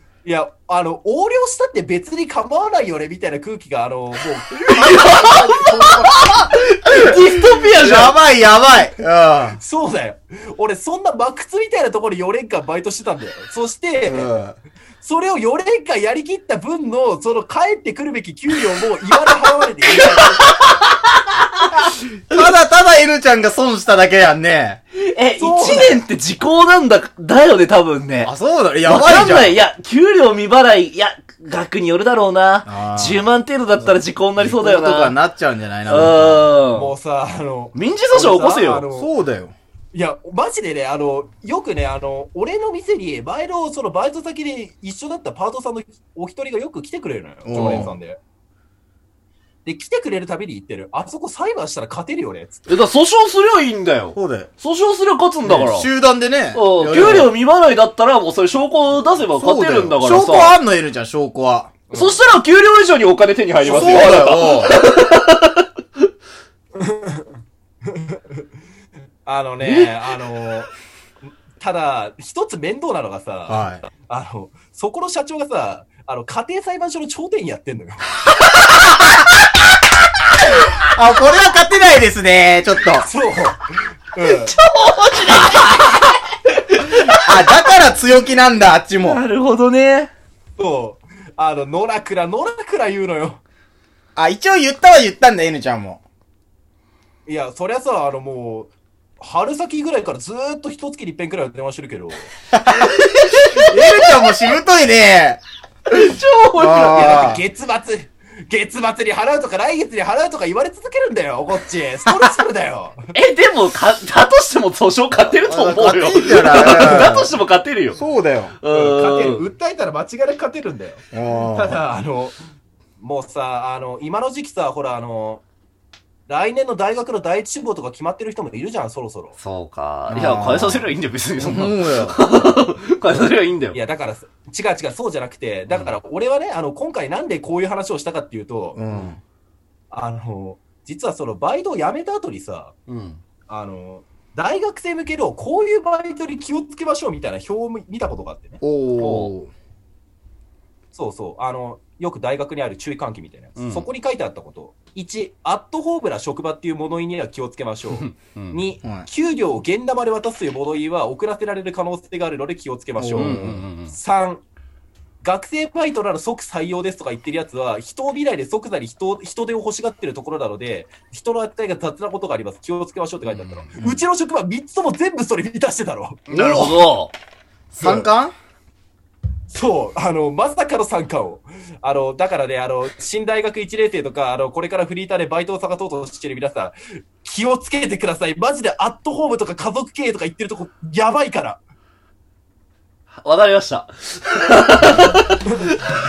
いや、あの、横領したって別に構わないよね、みたいな空気が、あの、もう、 ディストピアじゃやんばい、やばい。うんそうだよ。俺、そんな真靴みたいなところに4年間バイトしてたんだよ。そして、うん。それを4年間やりきった分の、その帰ってくるべき給料も言われ払われていないただただエルちゃんが損しただけやんね。え、そう1年って時効なんだ、だよね、多分ね。あ、そうだね。やわばかいんじゃない。ん。いや、給料未払い、いや、額によるだろうな。あー10万程度だったら時効になりそうだよとかな。なっちゃうんじゃないな。う もん。うさ、あの、民事訴訟起こせあよ。のそうだよ。いや、マジでね、あの、よくね、あの、俺の店に、前のそのバイト先で一緒だったパートさんのお一人がよく来てくれるのよ、うん常連さんで。で、来てくれるたびに言ってる、あそこ裁判したら勝てるよね、つって。え、だから訴訟すりゃいいんだよ。そうだよ。訴訟すりゃ勝つんだから。集団でね。うん給料未払いだったら、もうそれ証拠を出せば勝てるんだから証拠はさ。あんのエルちゃん、証拠は。そしたら給料以上にお金手に入りそまうすよ。だあなたよ。あのね、あの、ただ、一つ面倒なのがさ、はい。あの、そこの社長がさ、あの、家庭裁判所の頂点やって んのよ。あ、これは勝てないですね。ちょっと。あ、そう。うんだから強気なんだ、あっちも。 なるほどね。そう。あの、野良倉、野良倉言うのよ。あ、一応言ったは言ったんだ、エルちゃんも。いや、そりゃさ、あのもう、春先ぐらいからずーっと一月に一遍くらいは電話してるけど、エルちゃんもしぶといね。超面白い。あー月末、月末に払うとか来月に払うとか言われ続けるんだよ、こっち。ストレスフルだ よ。 え、でも、か、だとしても訴訟勝てると思うよあ勝て。るよな だとしても勝てるよ。そうだよ。ううん勝てる。ん。訴えたら間違いなく勝てるんだよ。 た あだ、あの、もうさ、あの、今の時期さ、ほら、あの、来年の大学の第一志望とか決まってる人もいるじゃん、そろそろ。そうか。いあや、ー変えさせればいいんだよ、別にーそんな思の。うよ。変えさせればいいんだよい。や、だから、違う違う、そうじゃなくて、だから俺はね、あの、今回なんでこういう話をしたかっていうと、うん。あの、実はそのバイトを辞めた後にさ、うん。あの、大学生向けのこういうバイトに気をつけましょうみたいな表を見たことがあってね。おー。そうそう。あの、よく大学にある注意喚起みたいなやつ。うんそこに書いてあったこと。1、アットホームな職場っていう物言いには気をつけましょう。うん。 2、はい給料を現玉で渡すという物言いは遅らせられる可能性があるので気をつけましょう。うんおうんーうん3、学生バイトなら即採用ですとか言ってるやつは、人を見ないで即座に人を人手を欲しがってるところなので、人の扱いが雑なことがあります。気をつけましょうって書いてあったの。うちの職場3つとも全部それ満たしてたろ。うん。なるほど。三冠そう、あの、まさかの参加を。あの、だからね、あの、新大学1年生とか、あの、これからフリーターでバイトを探そうとしてる皆さん、気をつけてください。マジでアットホームとか家族経営とか言ってるとこ、やばいから。わかりました。